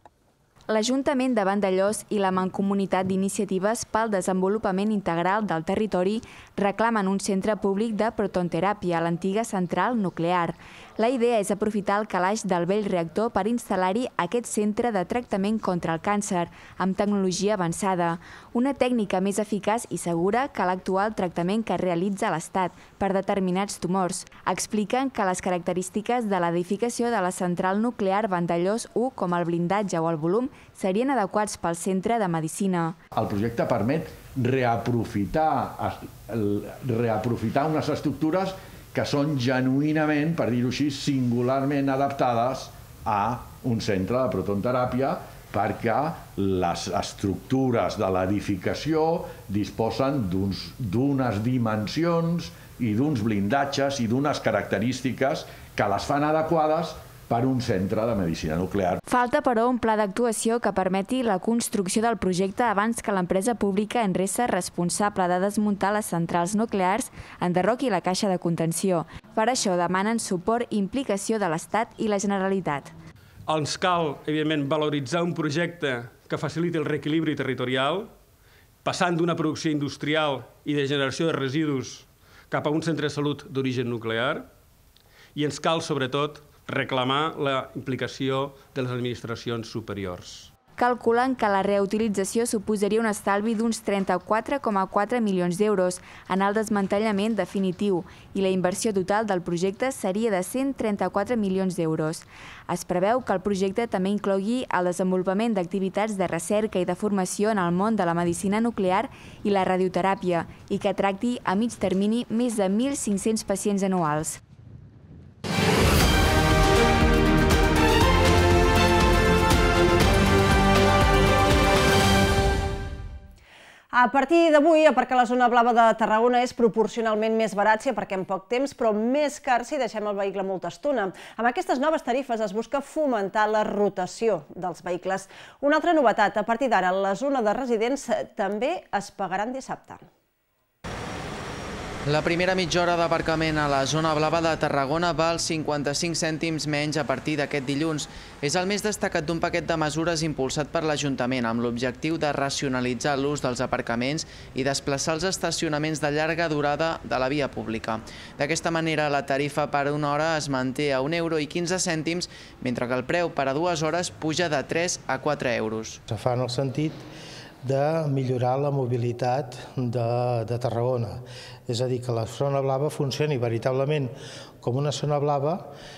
l'Ajuntament de Vandellós i la Mancomunitat d'Iniciatives pel Desenvolupament Integral del Territori reclamen un centre públic de protonteràpia a l'antiga central nuclear. La idea és aprofitar el calaix del vell reactor per instal·lar-hi aquest centre de tractament contra el càncer, amb tecnologia avançada, una tècnica més eficaç i segura que l'actual tractament que realitza l'Estat per determinats tumors. Expliquen que les característiques de l'edificació de la central nuclear Vandellós 1, com el blindatge o el volum, serien adequats pel centre de Medicina. El projecte permet reaprofitar, reaprofitar unes estructures que són genuïnament, per dir-ho així, singularment adaptades a un centre de protonteràpia perquè les estructures de l'edificació disposen d'unes dimensions i d'uns blindatges i d'unes característiques que les fan adequades per un centre de medicina nuclear. Falta, però, un pla d'actuació que permeti la construcció del projecte abans que l'empresa pública Enresa, responsable de desmuntar les centrals nuclears, enderroqui la caixa de contenció. Per això demanen suport i implicació de l'Estat i la Generalitat. Ens cal, evidentment, valoritzar un projecte que faciliti el reequilibri territorial, passant d'una producció industrial i de generació de residus cap a un centre de salut d'origen nuclear, i ens cal, sobretot, reclamar la implicació de les administracions superiors. calculen que la reutilització suposaria un estalvi d'uns 34,4 milions d'euros en el desmantellament definitiu i la inversió total del projecte seria de 134 milions d'euros. Es preveu que el projecte també inclogui el desenvolupament d'activitats de recerca i de formació en el món de la medicina nuclear i la radioteràpia i que tracti a mig termini més de 1.500 pacients anuals. A partir d'avui, aparcar la zona blava de Tarragona és proporcionalment més barat si aparquem poc temps, però més car si deixem el vehicle molta estona. Amb aquestes noves tarifes es busca fomentar la rotació dels vehicles. Una altra novetat, a partir d'ara, la zona de residents també es pagaran dissabte. La primera mitja hora d'aparcament a la zona blava de Tarragona val 55 cèntims menys a partir d'aquest dilluns. És el més destacat d'un paquet de mesures impulsat per l'Ajuntament amb l'objectiu de racionalitzar l'ús dels aparcaments i desplaçar els estacionaments de llarga durada de la via pública. D'aquesta manera, la tarifa per una hora es manté a 1 euro i 15 cèntims, mentre que el preu per a dues hores puja de 3 a 4 euros. Se fa en el sentit de millorar la mobilitat de, de Tarragona. És a dir, que la zona blava funcioni veritablement com una zona blava,